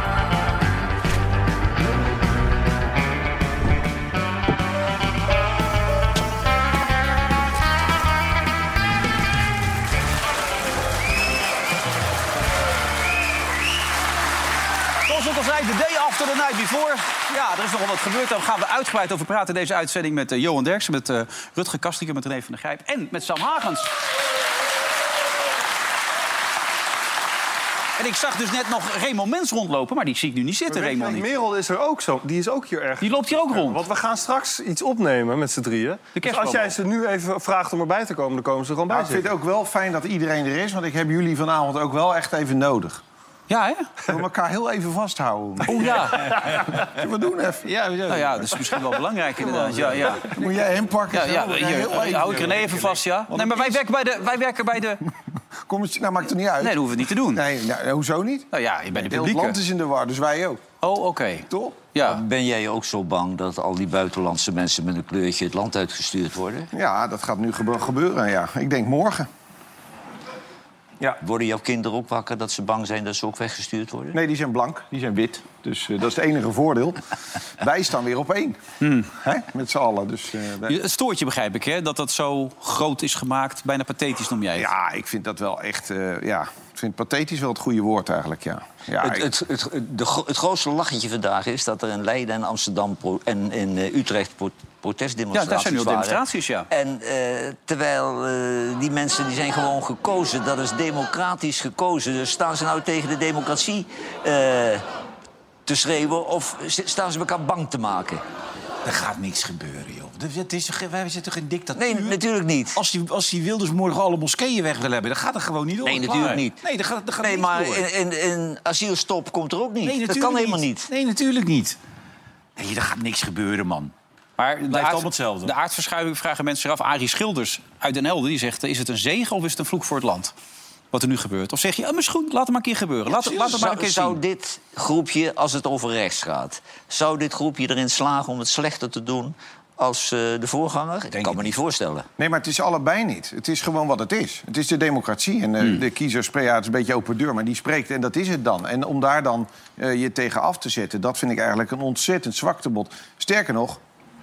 Consult als wij de day after the night before. Ja, er is nogal wat gebeurd. Daar gaan we uitgebreid over praten in deze uitzending met eh, Johan Derksen, met eh Rutger Kastrikum, met René van der Grijp en met Sam Hagens. En ik zag dus net nog Raymond Mens rondlopen, maar die zie ik nu niet zitten, Weet je Raymond. wat, niet. Merel is er ook zo. Die is ook hier erg. Die loopt hier ook rond. Want we gaan straks iets opnemen met z'n drieën. Dus als kerstboom. jij ze nu even vraagt om erbij te komen, dan komen ze er gewoon bij Maar ik vind zitten. het ook wel fijn dat iedereen er is, want ik heb jullie vanavond ook wel echt even nodig. Ja, hè? We moeten elkaar heel even vasthouden. Oh ja. We doen even. Ja, ja. nou ja, dat is misschien wel belangrijk inderdaad. Ja, ja. Moet jij hem pakken? Ja, zo? ja, We gaan hier, heel even- hou ik René even vast, ja? Nee, maar wij werken bij de... Wij werken bij de... Kom eens, nou maakt het niet uit. Nee, dat hoeven we niet te doen. Nee, nou, hoezo niet? Nou ja, je bent de Heel het land publieke. is in de war, dus wij ook. Oh, oké. Toch? Ja. Ben jij ook zo bang dat al die buitenlandse mensen met een kleurtje het land uitgestuurd worden? Ja, dat gaat nu gebe- gebeuren, ja. Ik denk morgen. Worden jouw kinderen ook wakker dat ze bang zijn dat ze ook weggestuurd worden? Nee, die zijn blank, die zijn wit. Dus eh, dat is het enige voordeel. wij staan weer op één. Hmm. Hè? Met z'n allen. Dus, eh, wij- Het stoort je, begrijp ik, hè? Dat dat zo groot is gemaakt. Bijna pathetisch noem jij het. Ja, ik vind dat wel echt... eh, ja, ik vind pathetisch wel het goede woord eigenlijk, ja. ja Het, ik- het, het, de gro- het grootste lachetje vandaag is dat er in Leiden en Amsterdam pro- en in eh, Utrecht pro- protestdemonstraties Ja, daar zijn nu al waren. demonstraties, ja. En eh, terwijl eh, die mensen die zijn gewoon gekozen, dat is democratisch gekozen. Dus staan ze nou tegen de democratie eh, te schreeuwen of z- staan ze elkaar bang te maken? Er gaat niks gebeuren, joh. Dat- dat is, ge- wij zitten toch in dictatuur? Nee, natuurlijk niet. Oh, Als die, als die Wilders morgen alle moskeeën weg wil hebben, dan gaat er gewoon niet door. Nee, Klaar. natuurlijk niet. Nee, dat gaat, dat gaat Nee, niet maar door. een, een, een asielstop komt er ook niet. Nee, dat natuurlijk kan helemaal niet. Nee, natuurlijk niet. Nee, er gaat niks gebeuren, man. Maar de blijft allemaal hetzelfde. De aardverschuiving vragen mensen zich af. Arie Schilders uit Den Helder die zegt... eh, is het een zegen of is het een vloek voor het land? Wat er nu gebeurt. Of zeg je, ah, maar is goed, laat het maar een keer gebeuren. Laat, het- laat het maar een Zou, keer zou zien. dit groepje, als het over rechts gaat... zou dit groepje erin slagen om het slechter te doen als eh, de voorganger? Ik kan me niet voorstellen. Nee, maar het is allebei niet. Het is gewoon wat het is. Het is de democratie. En eh, de kiezer spreekt, ja, het is een beetje open deur, maar die spreekt en dat is het dan. En om daar dan eh, je tegen af te zetten, dat vind ik eigenlijk een ontzettend zwaktebod. Sterker nog,